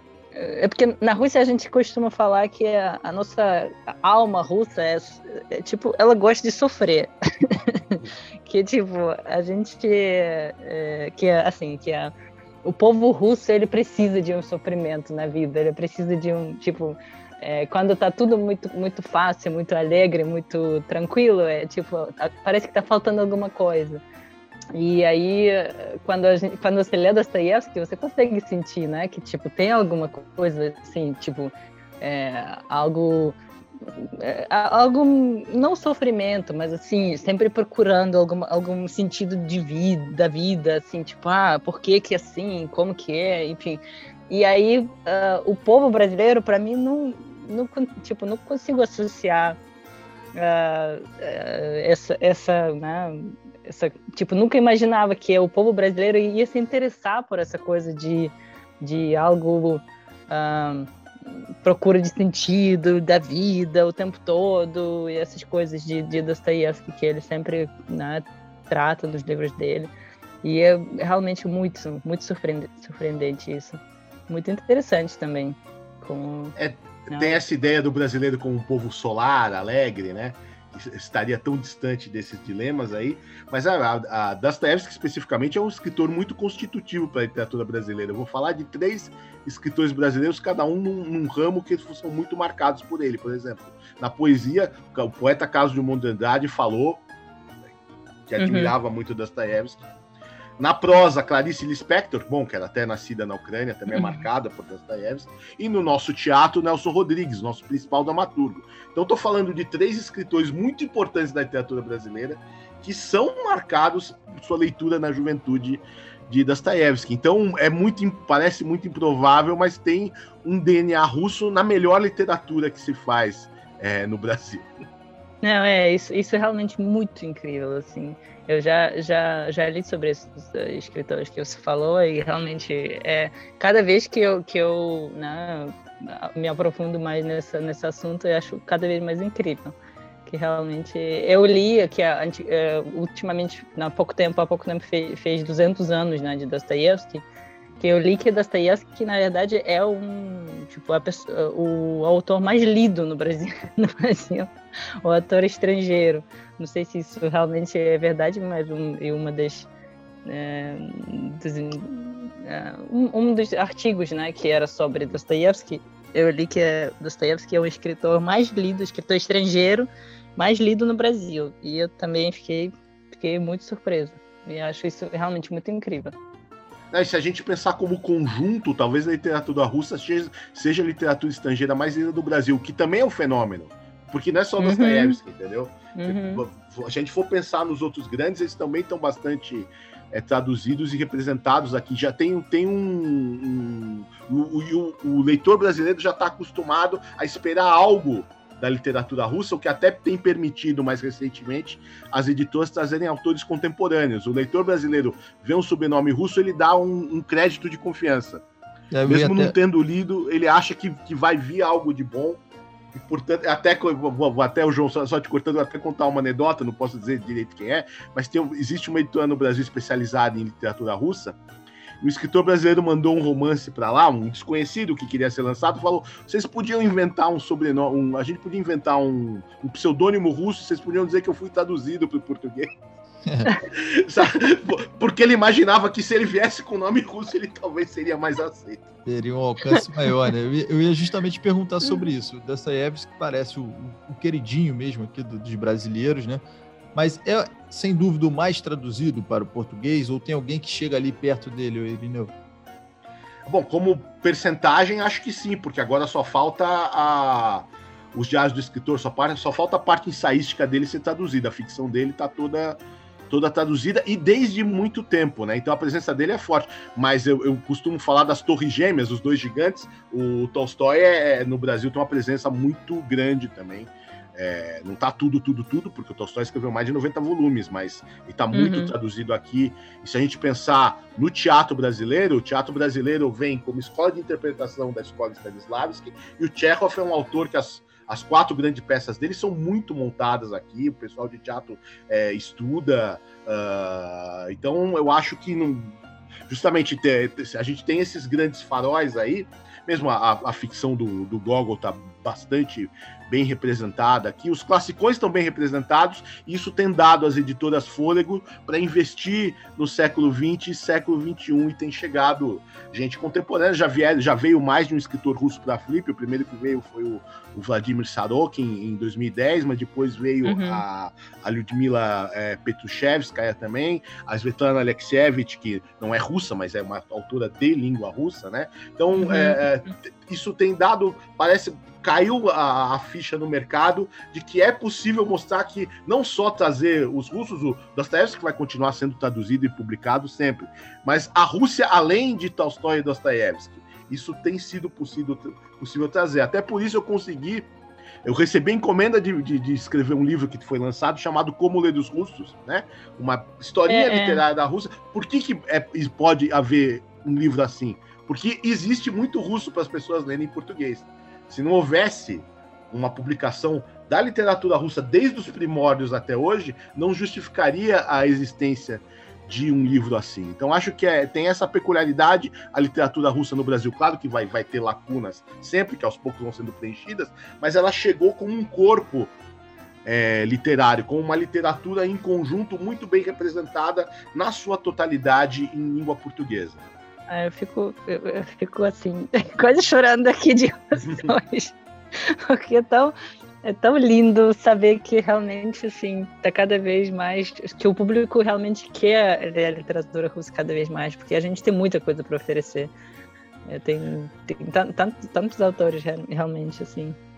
é porque na Rússia a gente costuma falar que a, a nossa alma russa é, é, tipo, ela gosta de sofrer. que tipo, a gente é, que assim, que é, o povo russo ele precisa de um sofrimento na vida, ele precisa de um tipo é, quando tá tudo muito muito fácil, muito alegre, muito tranquilo, é tipo, parece que tá faltando alguma coisa. E aí, quando, a gente, quando você lê Dostoiévski, você consegue sentir, né? Que, tipo, tem alguma coisa, assim, tipo, é, algo... É, algo, não sofrimento, mas assim, sempre procurando algum, algum sentido de vida, da vida, assim, tipo, ah, por que que é assim, como que é, enfim. E aí, uh, o povo brasileiro, para mim, não, não, tipo, não consigo associar uh, uh, essa, essa, né, essa, tipo, nunca imaginava que o povo brasileiro ia se interessar por essa coisa de, de algo procura de sentido da vida o tempo todo e essas coisas de, de Dostoiévski que ele sempre né, trata nos livros dele. E é realmente muito, muito surpreendente, surpreendente isso. Muito interessante também. Com, é, né? Tem essa ideia do brasileiro como um povo solar, alegre, né? Estaria tão distante desses dilemas aí. Mas a, a, a Dostoevsky, especificamente, é um escritor muito constitutivo para a literatura brasileira. Eu vou falar de três escritores brasileiros, cada um num, num, ramo que são muito marcados por ele. Por exemplo, na poesia, o poeta Carlos de Monte falou que uhum. admirava uhum. muito Dostoevsky. Na prosa, Clarice Lispector, bom, que era até nascida na Ucrânia, também é uhum. marcada por Dostoiévski. E no nosso teatro, Nelson Rodrigues, nosso principal dramaturgo. Então, estou falando de três escritores muito importantes da literatura brasileira que são marcados por sua leitura na juventude de Dostoiévski. Então, é muito, parece muito improvável, mas tem um DNA russo na melhor literatura que se faz é, no Brasil. Não, é, isso, isso é realmente muito incrível, assim. Eu já, já, já li sobre esses escritores que você falou e realmente é cada vez que eu, que eu né, me aprofundo mais nessa, nesse assunto, eu acho cada vez mais incrível. Que realmente eu li que a, é, ultimamente, há pouco tempo, há pouco tempo fez, fez 200 anos né, de Dostoiévski que eu li que Dostoiévski, que na verdade é um tipo a pessoa, o autor mais lido no Brasil, no Brasil, o autor estrangeiro. Não sei se isso realmente é verdade, mas um, uma das é, dos, é, um, um, dos artigos, né, que era sobre Dostoiévski, eu li que é, Dostoiévski é o escritor mais lido, escritor estrangeiro mais lido no Brasil. E eu também fiquei fiquei muito surpresa. E acho isso realmente muito incrível. É, se a gente pensar como conjunto, talvez a literatura russa seja, a literatura estrangeira mais lida do Brasil, que também é um fenômeno. Porque não é só uhum. Dostoiévski, entendeu? Uhum. Se a gente for pensar nos outros grandes, eles também estão bastante é, traduzidos e representados aqui. Já tem, tem um. um, um o, o, o leitor brasileiro já está acostumado a esperar algo da literatura russa, o que até tem permitido mais recentemente as editoras trazerem autores contemporâneos. O leitor brasileiro vê um sobrenome russo, ele dá um, um crédito de confiança. É, Mesmo até... não tendo lido, ele acha que, que vai vir algo de bom. E, portanto, até, até o João, só, só te cortando, até contar uma anedota, não posso dizer direito quem é, mas tem, existe uma editora no Brasil especializada em literatura russa, o escritor brasileiro mandou um romance para lá, um desconhecido que queria ser lançado, falou: vocês podiam inventar um sobrenome, um, a gente podia inventar um, um pseudônimo russo, vocês podiam dizer que eu fui traduzido para o português. Porque ele imaginava que se ele viesse com o nome russo, ele talvez seria mais aceito. Teria um alcance maior, né? Eu ia justamente perguntar sobre isso. Dostoiévski parece o, o, queridinho mesmo aqui do, dos brasileiros, né? Mas é, sem dúvida, o mais traduzido para o português? Ou tem alguém que chega ali perto dele, Irineu? Bom, como percentagem, acho que sim, porque agora só falta a, os diários do escritor, só, só falta a parte ensaística dele ser traduzida. A ficção dele está toda toda traduzida e desde muito tempo, né? Então a presença dele é forte. Mas eu, eu costumo falar das Torres Gêmeas, os dois gigantes. O Tolstói é, no Brasil tem uma presença muito grande também. É, não tá tudo, tudo, tudo, porque o Tolstói escreveu mais de 90 volumes, mas está muito uhum. traduzido aqui. E se a gente pensar no teatro brasileiro, o teatro brasileiro vem como escola de interpretação da escola Stanislavski, e o Chekhov é um autor que as, as quatro grandes peças dele são muito montadas aqui, o pessoal de teatro é, estuda. Uh, então eu acho que não, justamente a gente tem esses grandes faróis aí, mesmo a, a ficção do, do Gogol tá bastante bem representada aqui, os classicões estão bem representados, e isso tem dado às editoras fôlego para investir no século XX e século XXI, e tem chegado gente contemporânea, já, vier, já veio mais de um escritor russo para a Flip, o primeiro que veio foi o, o Vladimir Sarokin em 2010, mas depois veio uhum. a, a Lyudmila é, Petrushevskaya também, a Svetlana Alexievich, que não é russa, mas é uma autora de língua russa, né? Então, uhum. é, é, isso tem dado, parece caiu a, a, ficha no mercado de que é possível mostrar que não só trazer os russos, o Dostoevsky vai continuar sendo traduzido e publicado sempre, mas a Rússia além de Tolstói e Dostoevsky. Isso tem sido possível, possível trazer. Até por isso eu consegui eu recebi encomenda de, de, de, escrever um livro que foi lançado chamado Como Ler dos Russos, né? Uma historinha é, é. literária é. da Rússia. Por que, que é, pode haver um livro assim? Porque existe muito russo para as pessoas lerem em português. Se não houvesse uma publicação da literatura russa desde os primórdios até hoje, não justificaria a existência de um livro assim. Então acho que é, tem essa peculiaridade a literatura russa no Brasil. Claro que vai, vai ter lacunas sempre, que aos poucos vão sendo preenchidas, mas ela chegou com um corpo é, literário, com uma literatura em conjunto muito bem representada na sua totalidade em língua portuguesa. Eu fico, eu, eu fico assim, quase chorando aqui de emoções, porque é tão, é tão lindo saber que realmente, assim, tá cada vez mais, que o público realmente quer ler a literatura russa cada vez mais, porque a gente tem muita coisa para oferecer. Tem, tem tantos autores realmente, assim.